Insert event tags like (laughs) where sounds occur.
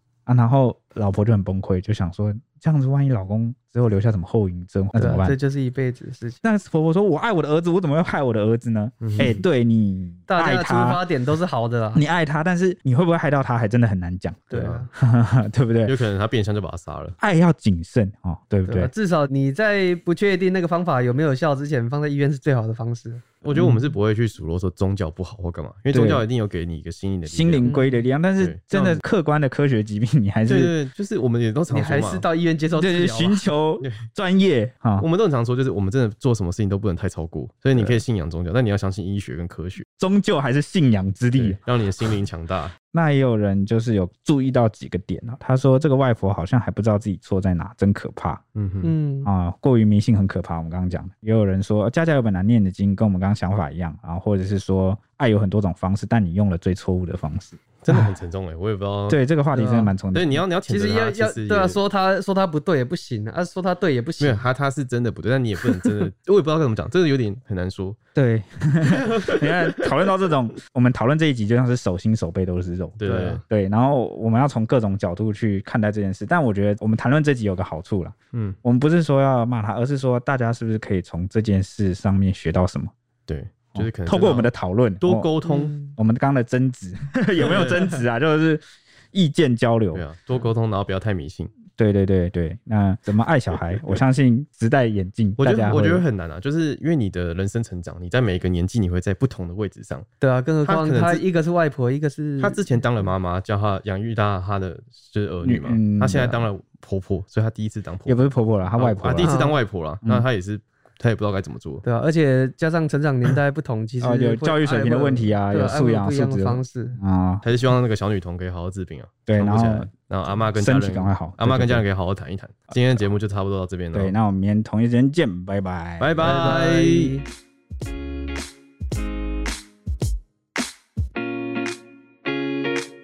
啊，然后老婆就很崩溃，就想说这样子万一老公之后留下什么后遗症，那对怎么啊，这办？就是一辈子的事情。但是婆婆说：“我爱我的儿子，我怎么会害我的儿子呢？”哎、嗯对你大爱家的出他，发点都是好的啦。啊你爱他，但是你会不会害到他，还真的很难讲，对啊， (laughs) 对不对？有可能他变相就把他杀了。爱要谨慎哦，对不对啊对？至少你在不确定那个方法有没有效之前，放在医院是最好的方式。我觉得我嗯们是不会去数落说宗教不好或干嘛，因为宗教一定有给你一个心灵的力量心。灵归的力量，但是对真的客观的科学疾病，你还对是对，对就是我们也都常你说还是嘛，到医院接受对治对疗啊。寻求专业啊我，们都很常说，就是我们真的做什么事情都不能太超过，所以你可以信仰宗教，但你要相信医学跟科学，终究还是信仰之力对。让你的心灵强大。那也有人就是有注意到几个点哦，他说这个外婆好像还不知道自己错在哪，真可怕嗯哼，嗯，啊、过于迷信很可怕。我们刚刚讲的，也有人说呃家家有本难念的经，跟我们刚刚想法一样啊，或者是说爱有很多种方式，但你用了最错误的方式。真的很沉重哎，我也不知道。，对这个话题真的蛮冲突所以。你要你要谴其责实要他，要实对啊，也说他说他不对也不行啊，啊说他对也不没有行。他他是真的不对，但你也不能真的，我也不知道该怎么讲，真的有点很难说。 (laughs) 对，你看讨论到这种，我们讨论这一集就像是手心手背都是肉。对对啊对，然后我们要从各种角度去看待这件事，但我觉得我们谈论这集有个好处啦，嗯，我们不是说要骂他，而是说大家是不是可以从这件事上面学到什么？对，就是可能哦透过我们的讨论，多哦沟通，嗯我们刚刚的争 (laughs) 执有没有争执啊？就是意见交流对。啊，多沟通，然后不要太迷信。对对对对，那怎么爱小孩？我相信只戴眼镜，我大觉家得会我觉得很难啊，就是因为你的人生成长，你在每一个年纪，你会在不同的位置上。对啊，更何况他可能他是一个是外婆，一个嗯是她之前当了妈妈，教她养育大她的就是儿女嘛嗯。她现在当了婆婆，所以她第一次当婆也不婆，是婆婆了，她外婆啊啦第一次当外婆了，嗯那她也是她也不知道该怎么做。对啊，而且加上成长年代不同，其实哦有会教育水平的问题啊对有素会养不一样素质的方式。啊，还是希望那个小女童可以好好治病啊，对，扛然不起后来。然后阿妈跟家身人体赶快好，阿妈跟家人对可以好好谈一谈。今天的节目就差不多到这边了，对，那我们明天同一时间见，拜拜，拜拜拜。拜